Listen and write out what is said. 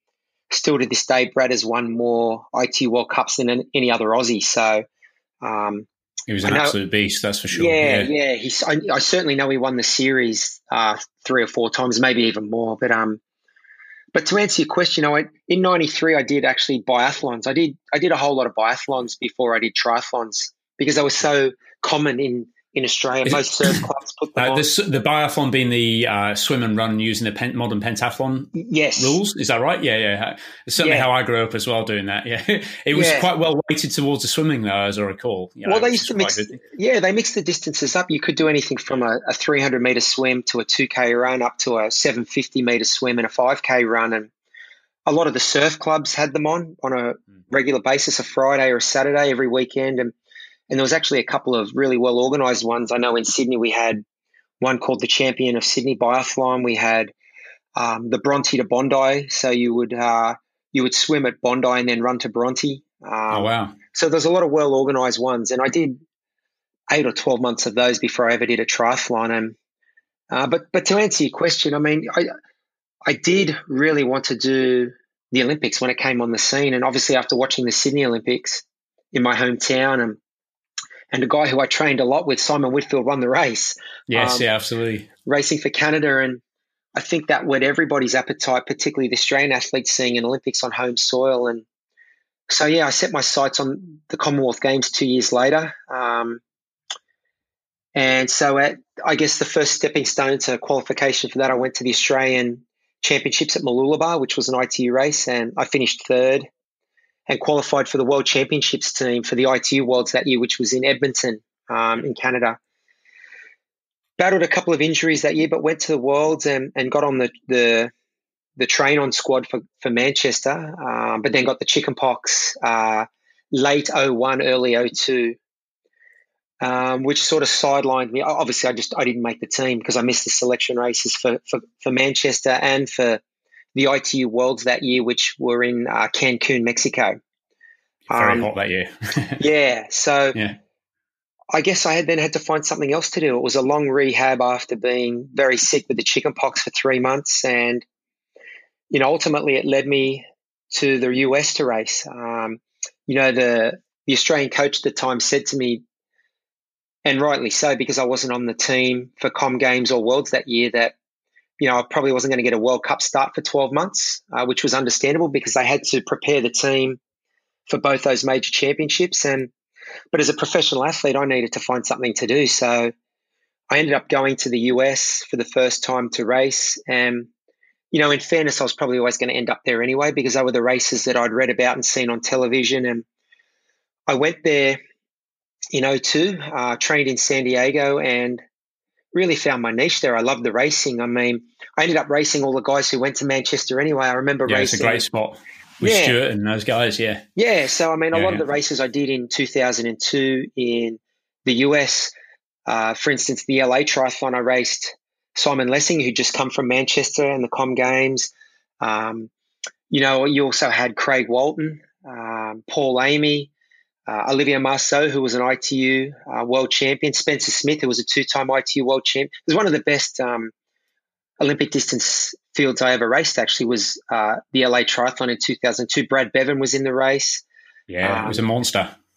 still to this day, Brad has won more ITU World Cups than any other Aussie. So um, he was an know, absolute beast, that's for sure. Yeah, yeah. yeah he's, I, I, certainly know he won the series uh, three or four times, maybe even more. But um, but to answer your question, I in '93 I did actually biathlons. I did I did a whole lot of biathlons before I did triathlons because they were so common in in Australia. Most surf clubs put them uh, the, the, biathlon being the uh, swim and run using the pen, modern pentathlon yes. rules. Is that right? Yeah, yeah. It's certainly yeah. how I grew up as well doing that. Yeah, it was yeah. quite well weighted towards the swimming though, as I recall. You know, well, they used to mix. Yeah, they mixed the distances up. You could do anything from a, a 300 meter swim to a 2k run, up to a 750 meter swim and a 5k run, and a lot of the surf clubs had them on on a hmm. regular basis, a Friday or a Saturday every weekend, and and there was actually a couple of really well organized ones. I know in Sydney we had one called the Champion of Sydney Biathlon. We had um, the Bronte to Bondi. So you would uh, you would swim at Bondi and then run to Bronte. Um, oh wow! So there's a lot of well organized ones, and I did eight or twelve months of those before I ever did a triathlon. And uh, but but to answer your question, I mean, I I did really want to do the Olympics when it came on the scene, and obviously after watching the Sydney Olympics in my hometown and and a guy who I trained a lot with, Simon Whitfield, won the race. Yes, um, yeah, absolutely. Racing for Canada. And I think that whet everybody's appetite, particularly the Australian athletes seeing an Olympics on home soil. And so, yeah, I set my sights on the Commonwealth Games two years later. Um, and so, at, I guess the first stepping stone to qualification for that, I went to the Australian Championships at Mooloolaba, which was an ITU race, and I finished third and qualified for the World Championships team for the ITU Worlds that year, which was in Edmonton um, in Canada. Battled a couple of injuries that year, but went to the Worlds and, and got on the, the the train on squad for, for Manchester, um, but then got the chickenpox uh, late 01, early 02, um, which sort of sidelined me. Obviously, I just I didn't make the team because I missed the selection races for, for, for Manchester and for the ITU Worlds that year, which were in uh, Cancun, Mexico. Very um, hot that year. yeah. So yeah. I guess I had then had to find something else to do. It was a long rehab after being very sick with the chickenpox for three months. And, you know, ultimately it led me to the US to race. Um, you know, the, the Australian coach at the time said to me, and rightly so, because I wasn't on the team for Com Games or Worlds that year, that you know, I probably wasn't going to get a World Cup start for 12 months, uh, which was understandable because they had to prepare the team for both those major championships. And but as a professional athlete, I needed to find something to do. So I ended up going to the US for the first time to race. And you know, in fairness, I was probably always going to end up there anyway because they were the races that I'd read about and seen on television. And I went there in 02, uh, trained in San Diego, and really found my niche there. I loved the racing. I mean, I ended up racing all the guys who went to Manchester anyway. I remember yeah, racing. it's a great spot with yeah. Stuart and those guys. Yeah. Yeah. So, I mean, a yeah, lot yeah. of the races I did in 2002 in the US, uh, for instance, the LA Triathlon, I raced Simon Lessing, who just come from Manchester and the Com Games. Um, you know, you also had Craig Walton, um, Paul Amy, uh, Olivier Marceau, who was an ITU uh, world champion, Spencer Smith, who was a two-time ITU world champion. It was one of the best um, Olympic distance fields I ever raced. Actually, was uh, the LA Triathlon in 2002. Brad Beven was in the race. Yeah, um, it was a um, monster.